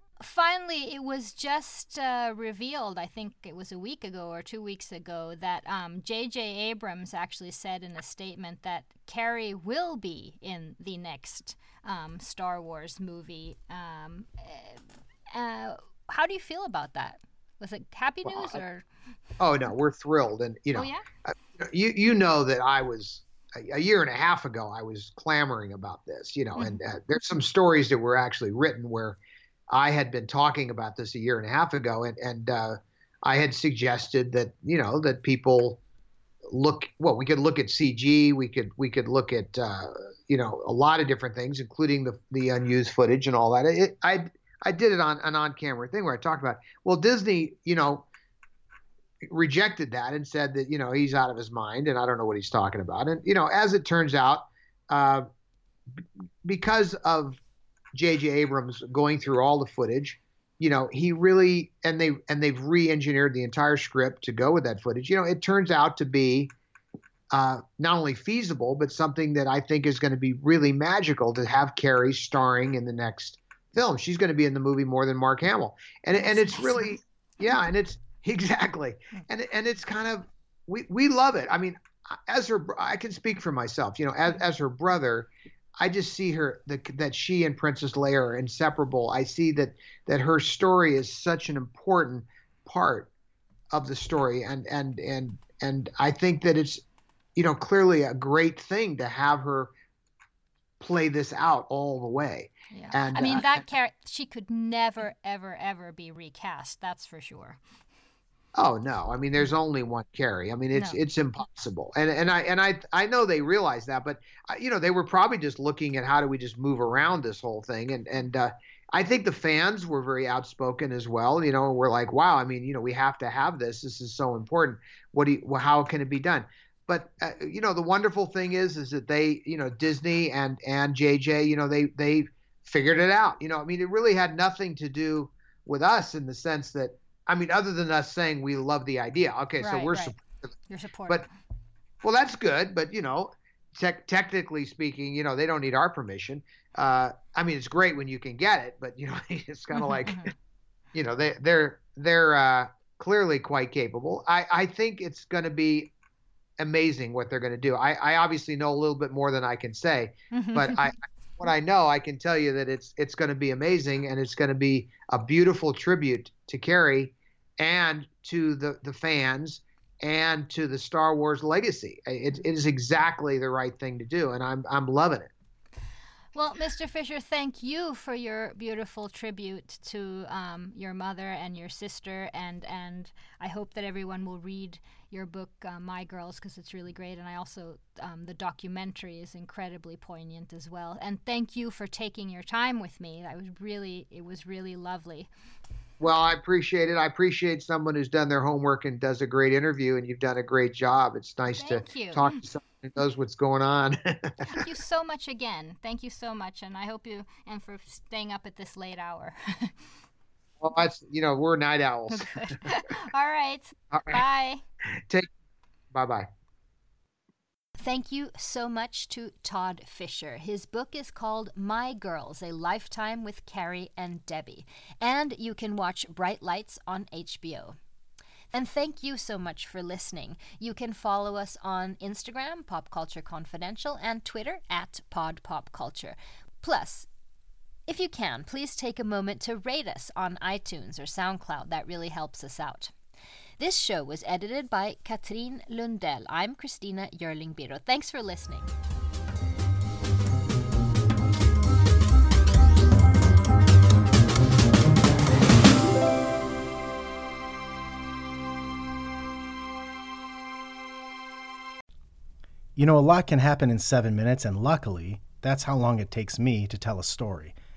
Finally, it was just uh, revealed, I think it was a week ago or two weeks ago, that J.J. Um, Abrams actually said in a statement that Carrie will be in the next um, Star Wars movie. Um, uh, uh, how do you feel about that? Was it happy news well, or? Oh no, we're thrilled, and you know, oh, yeah? You you know that I was a year and a half ago, I was clamoring about this, you know, mm-hmm. and uh, there's some stories that were actually written where I had been talking about this a year and a half ago, and and uh, I had suggested that you know that people look well, we could look at CG, we could we could look at uh, you know a lot of different things, including the the unused footage and all that. It, I I did it on an on camera thing where I talked about well Disney, you know, rejected that and said that you know he's out of his mind and I don't know what he's talking about. And you know, as it turns out, uh, because of J.J. Abrams going through all the footage, you know, he really and they and they've re-engineered the entire script to go with that footage. You know, it turns out to be uh, not only feasible, but something that I think is going to be really magical to have Carrie starring in the next film. She's going to be in the movie more than Mark Hamill, and and it's really yeah, and it's exactly, and and it's kind of we we love it. I mean, as her, I can speak for myself. You know, as as her brother, I just see her the, that she and Princess Leia are inseparable. I see that that her story is such an important part of the story, and and and and I think that it's you know, clearly a great thing to have her play this out all the way. Yeah. And I mean, uh, that character, she could never, ever, ever be recast. That's for sure. Oh no! I mean, there's only one Carrie. I mean, it's no. it's impossible. And and I and I I know they realize that, but uh, you know, they were probably just looking at how do we just move around this whole thing. And and uh, I think the fans were very outspoken as well. You know, we're like, wow. I mean, you know, we have to have this. This is so important. What do you, how can it be done? but uh, you know the wonderful thing is is that they you know Disney and and JJ you know they they figured it out you know I mean it really had nothing to do with us in the sense that I mean other than us saying we love the idea okay right, so we're right. supportive you're supportive but well that's good but you know te- technically speaking you know they don't need our permission uh, I mean it's great when you can get it but you know it's kind of like you know they they're they're uh, clearly quite capable I I think it's going to be amazing what they're going to do. I, I obviously know a little bit more than I can say, mm-hmm. but I what I know, I can tell you that it's it's going to be amazing and it's going to be a beautiful tribute to Carrie and to the the fans and to the Star Wars legacy. It, it is exactly the right thing to do, and I'm I'm loving it. Well, Mr. Fisher, thank you for your beautiful tribute to um, your mother and your sister, and and I hope that everyone will read your book, uh, My Girls, because it's really great, and I also um, the documentary is incredibly poignant as well. And thank you for taking your time with me. That was really it was really lovely. Well, I appreciate it. I appreciate someone who's done their homework and does a great interview, and you've done a great job. It's nice Thank to you. talk to someone who knows what's going on. Thank you so much again. Thank you so much, and I hope you and for staying up at this late hour. well, that's you know we're night owls. All right. All right. Bye. Take. Bye bye. Thank you so much to Todd Fisher. His book is called My Girls A Lifetime with Carrie and Debbie, and you can watch Bright Lights on HBO. And thank you so much for listening. You can follow us on Instagram, Pop Culture Confidential, and Twitter at Pod Pop Culture. Plus, if you can, please take a moment to rate us on iTunes or SoundCloud. That really helps us out. This show was edited by Katrin Lundell. I'm Christina Yerling Biro. Thanks for listening. You know, a lot can happen in seven minutes, and luckily, that's how long it takes me to tell a story.